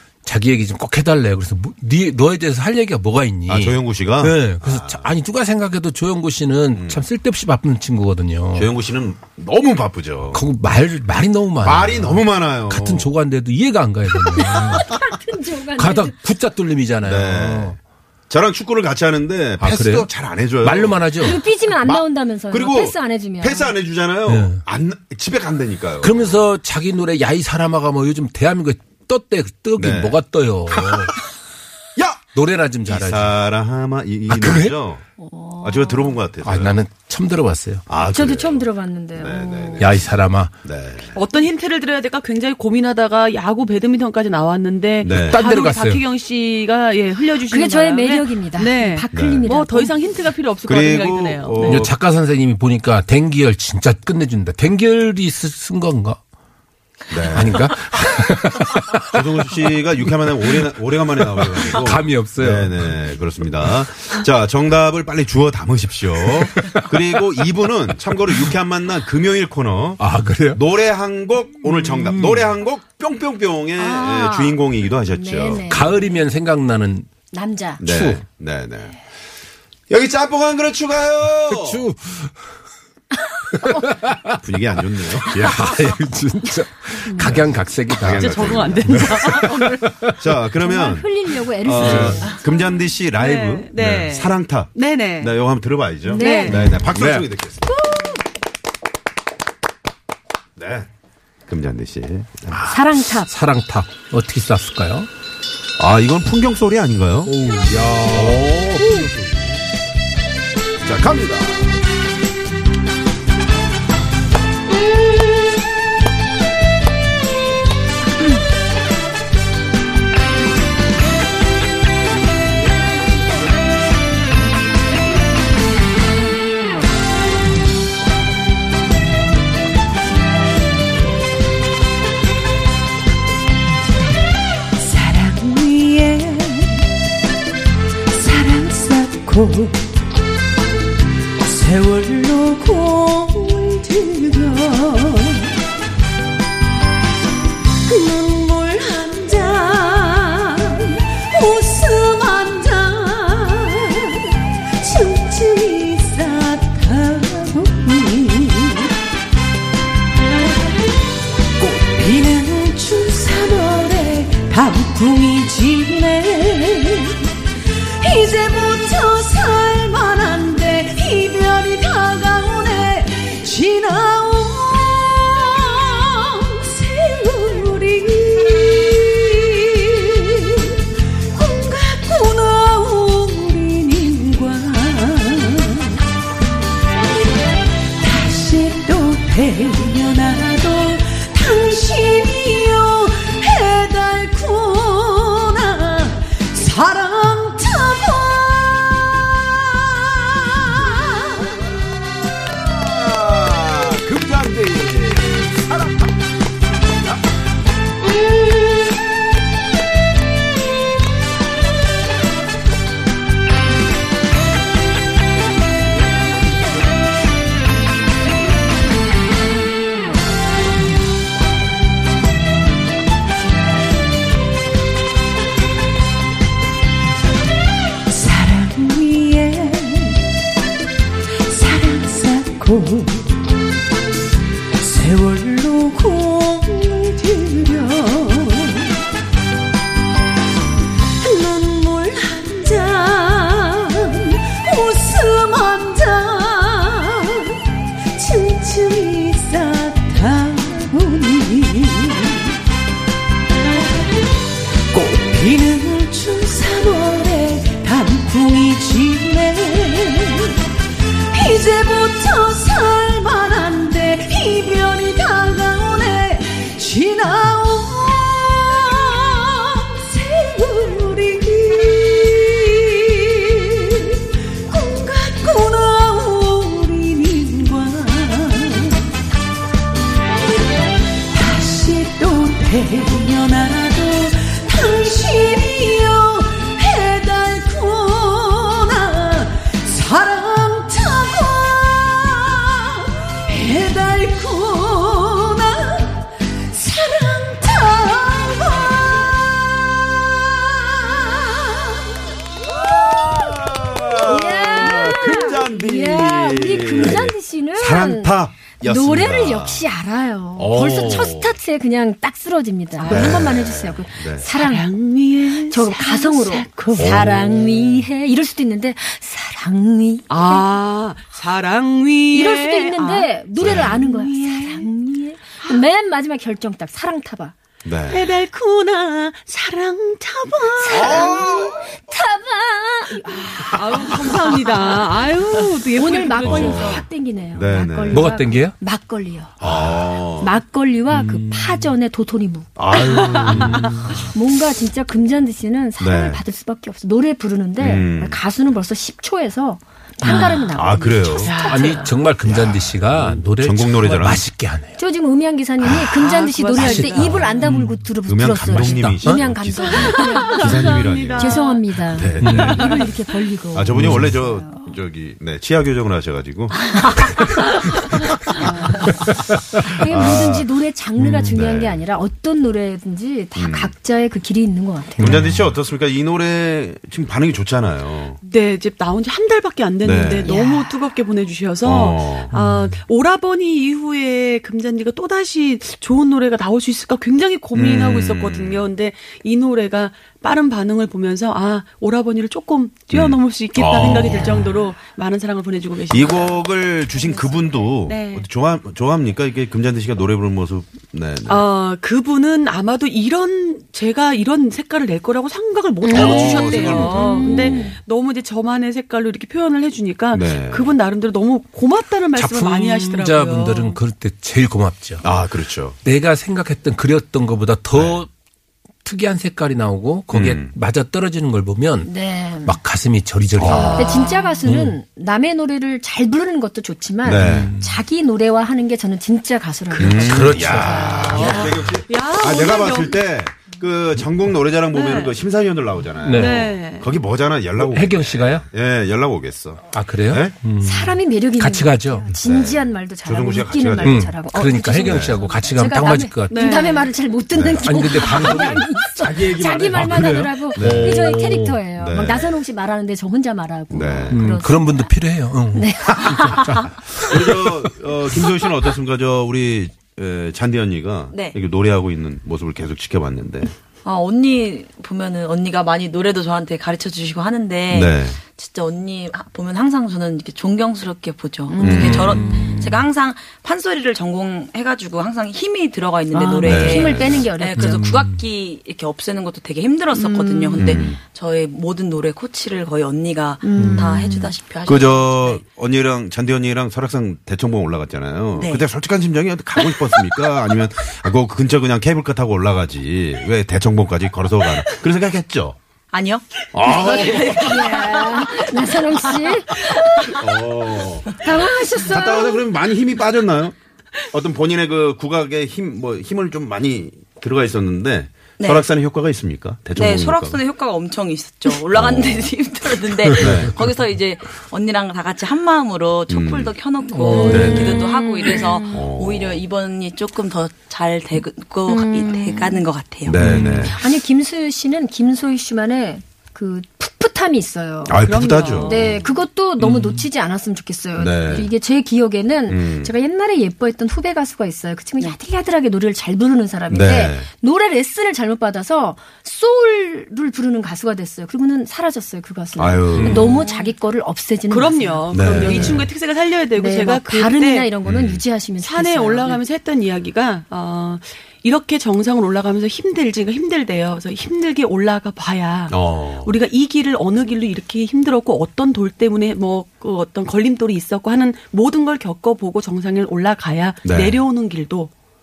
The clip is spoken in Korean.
자기 얘기 좀 꼭 해달래. 그래서 뭐, 네, 너에 대해서 할 얘기가 뭐가 있니? 아, 조영구 씨가? 음. 네. 그래서 자- 아니 누가 생각해도 조영구 씨는 참 쓸데없이 바쁜 친구거든요. 조영구 씨는 너무 바쁘죠. 그거 말 말이 너무 많아. 말이 너무 많아요. 같은 조관데도 이해가 안 가요. 저는. 네. 가다 굿자 뚫림이잖아요. 네. 저랑 축구를 같이 하는데 아, 패스도 그래요? 잘 안 해줘요. 말로만 하죠. 그리고 삐지면 안 마- 나온다면서요 그리고 패스 안 해주면 패스 안 해주잖아요. 안 집에 간다니까요. 네. 그러면서 자기 노래 야이 사람아가 뭐 요즘 대한민국에 떴대 떡이 네. 뭐가 떠요. 야! 노래나 좀 이 잘하지. 사람아 이, 이 아, 그래? 노래죠. 아 제가 들어본 것 같아요. 아 나는 처음 들어봤어요. 아, 저도 그래요? 처음 들어봤는데요 야이 사람아. 네. 어떤 힌트를 드려야 될까 굉장히 고민하다가 야구 배드민턴까지 나왔는데 네. 딴 데로 바로 갔어요. 박희경 씨가 예, 흘려주시는 그게 저의 바람에 매력입니다 네. 박클림이라고 뭐 더 이상 힌트가 필요 없을 거라는 생각이 그리고 드네요. 어, 네. 요 작가 선생님이 보니까 댕기열 진짜 끝내준다. 댕기열이 쓰- 쓴 건가? 네. 아닌가? 조성우 씨가 6회 만에 오래, 오래간만에 나와가지고. 감이 없어요. 네네, 그렇습니다. 자, 정답을 빨리 주워 담으십시오. 그리고 이분은 참고로 6회 안 만난 금요일 코너. 아 그래요? 음. 노래 한 곡, 오늘 정답. 노래 한 곡, 뿅뿅뿅의 아. 예, 주인공이기도 하셨죠. 네네 가을이면 생각나는 남자 네, 네네. 여기 짬뽕 한 그릇 어. 추가요! 추. 분위기 안 좋네요. 야 이거 진짜 네. 각양각색이다. 이제 적응 안 된다. 자, 그러면, 흘리려고 애를 어, 쓰죠 금잔디 씨 라이브. 네, 네. 사랑탑. 네, 네네. 이거 한번 들어봐야죠. 네. 네, 네. 박수 네. 한번 듣겠습니다. 네. 금잔디 씨. 사랑탑 사랑탑 어떻게 쌌을까요? 아, 이건 풍경 소리 아닌가요? 자, 갑니다. 사랑 위에 사랑 쌓고 세월로 공들여 그 눈물 한잔 웃음 한잔 춤추이 쌓다보니 꽃피는 춘삼월에 단풍이 지네 이제부터 살만한데 이별이 다가오네 지나온 세월이 꿈같구나 우리님과 다시 또 태어나도 당신이요 해달구나 사랑 타봐 아, 금잔디. 사랑 않고 세월로 공들여 눈물 한잔 웃음 한잔 층층이 쌓다 보니 꽃피는 춘 3월에 단풍이 지네 이제부터 살만한데 이별이 다가오네 지나온 세월이 꿈같구나 우리 민과 다시 또 태어나도 당신이여 해달구나 사랑 타고 해달구나 사랑 타고 아, 금잔디. 이야, 예. 예. 우리 금잔디 씨는 사랑탑이었습니다. 노래를 역시 알아요. 오. 벌써 첫 스타트에 그냥 딱 쓰러집니다. 그거 한 번만 해주세요. 그 네. 사랑. 위에 저 가성으로 사랑 위해 이럴 수도 있는데 사랑 위 아 사랑 위에 네. 이럴 수도 있는데 노래를 예. 아는 거야. 사랑 위해 맨 마지막 결정 딱 사랑 타봐. 네. 해달코나 사랑 타봐 타봐. 아유 감사합니다 아유 또 예쁘게 오늘 막걸리 어. 확 땡기네요. 네네. 막걸리와- 뭐가 땡겨요? 막걸리요. 아. 음. 막걸리와 그 파전의 도토리묵. 아유. 뭔가 진짜 금잔디 씨는 사랑을 네. 받을 수밖에 없어. 노래 부르는데 음. 가수는 벌써 10초에서 판가름이 나고. 아, 그래요? 아니 정말 금잔디 씨가 노래 전국 노래자랑. 맛있게 하네요. 저 지금 음향 기사님이 금잔디 씨 노래할 때 맛있다. 입을 안 다물고 들어, 아, 음향 들었어요. 감독님이시죠? 음향 감독. 기사님이라니. 죄송합니다. 네, 네. 입을 이렇게 벌리고. 아, 저분이 원래 저, 저기, 네, 치아 교정을 하셔가지고. 이게 뭐든지 노래 장르가 아. 중요한 네. 음. 게 아니라 어떤 노래든지 다 각자의 그 길이 있는 것 같아요. 금잔디 씨 어떻습니까? 이 노래 지금 반응이 좋잖아요. 네, 이제 나온 지 한 달밖에 안 네. 됐는데 너무 뜨겁게 보내주셔서 어. 아, 오라버니 이후에 금잔디가 또 다시 좋은 노래가 나올 수 있을까 굉장히 고민하고 음. 있었거든요. 근데 이 노래가 빠른 반응을 보면서 아 오라버니를 조금 뛰어넘을 수 있겠다 어. 생각이 들 정도로 많은 사랑을 보내주고 이 계십니다. 곡을 주신 그분도 네. 어떻게 좋아 좋아합니까? 이게 금잔디 씨가 노래 부르는 모습. 네. 네. 어, 그분은 아마도 이런 제가 이런 색깔을 낼 거라고 생각을 못 하고 어, 생각을 못 주셨대요. 음. 음. 근데 너무 이제 저만의 색깔로 이렇게 표현을 해주니까 네. 그분 나름대로 너무 고맙다는 말씀을 많이 하시더라고요. 작품자분들은 그럴 때 제일 고맙죠. 아 그렇죠. 내가 생각했던 그렸던 것보다 더 특이한 색깔이 나오고 거기에 음. 맞아 떨어지는 걸 보면 네. 막 가슴이 저리저리. 근데 진짜 음. 가수는 남의 노래를 잘 부르는 것도 좋지만 네. 자기 노래와 하는 게 저는 진짜 가수라고 생각해요. 그렇죠. 야, 아 오늘 내가 명- 봤을 때 그 전국 노래자랑 보면 은그 심사위원들 나오잖아요. 네. 네. 거기 뭐잖아 연락 오. 혜경 씨가요? 예 연락 오겠어. 아 그래요? 네? 음. 사람이 매력 있는 같이 것 가죠. 네. 같아요. 진지한 말도 잘하고 조성구 씨가 웃기는 같이 가죠. 말도 음, 잘하고. 어, 그러니까 죄송해요. 혜경 씨하고 같이 가면 제가 딱 맞을 것 같아. 네. 남의, 남의 말을 잘 못 듣는 경우 아니 근데 방송이 자기 얘기만 해요. 말만 아, 그래요? 하더라고. 그게 저의 캐릭터예요. 네. 막 나선홍 씨 말하는데 저 혼자 말하고. 네. 음, 그런 그런 분도 필요해요. 응. 우리 저 어, 김소희 씨는 어떻습니까? 저 우리 에, 잔디 언니가 네. 이렇게 노래하고 있는 모습을 계속 지켜봤는데. 아, 언니 보면은 언니가 많이 노래도 저한테 가르쳐 주시고 하는데 네. 진짜 언니 하- 보면 항상 저는 이렇게 존경스럽게 보죠. 음. 되게 저런 제가 항상 판소리를 전공해가지고 항상 힘이 들어가 있는데 노래에 네. 힘을 빼는 게 어렵죠. 네, 음. 그래서 국악기 이렇게 없애는 것도 되게 힘들었었거든요. 근데 음. 저의 모든 노래 코치를 거의 언니가 다 해주다시피 네. 하시고 그저 언니랑 잔디 언니랑 설악산 대청봉 올라갔잖아요. 네. 그때 솔직한 심정이 어디 가고 싶었습니까? 아니면 아, 그 근처 그냥 케이블카 타고 올라가지 왜 대청봉까지 걸어서 가나? 그런 생각했죠. 아니요. 아, 이야, 나선홍 씨 어. 갔다 당황하셨어요. 와서 그럼 많이 힘이 빠졌나요? 어떤 본인의 그 국악의 힘 뭐 힘을 좀 많이 들어가 있었는데 네. 설악산의 효과가 있습니까? 어. 대청봉 네, 설악산의 효과가 엄청 있었죠. 올라갔는데 힘들었는데 네. 거기서 이제 언니랑 다 같이 한 마음으로 촛불도 켜놓고 어, 네, 기도도 하고 이래서 오히려 이번이 조금 더 잘 되고 이- 돼가는 것 같아요. 네네. 아니 김소유 씨는 김소희 씨만의 그 푹 풋풋함이 있어요. 아, 그럼요. 풋풋하죠. 네, 그것도 너무 놓치지 않았으면 좋겠어요. 음. 네. 이게 제 기억에는 음. 제가 옛날에 예뻐했던 후배 가수가 있어요. 그 네. 친구 야들야들하게 노래를 잘 부르는 사람인데 네. 노래 레슨을 잘못 받아서 소울을 부르는 가수가 됐어요. 그리고는 사라졌어요, 그 가수. 아유. 는 너무 자기 거를 없애지는 마세요. 그럼요. 네. 그럼요. 이 친구의 특색을 살려야 되고 네, 제가 막 그때 발음이나 이런 거는 유지하시면 산에 좋겠어요. 네. 올라가면서 했던 이야기가 어, 이렇게 정상을 올라가면서 힘들지 그러니까 힘들대요. 그래서 힘들게 올라가 봐야 어. 우리가 이 길을 어느 길로 이렇게 힘들었고 어떤 돌 때문에 뭐 그 어떤 걸림돌이 있었고 하는 모든 걸 겪어보고 정상에 올라가야 네. 내려오는 길도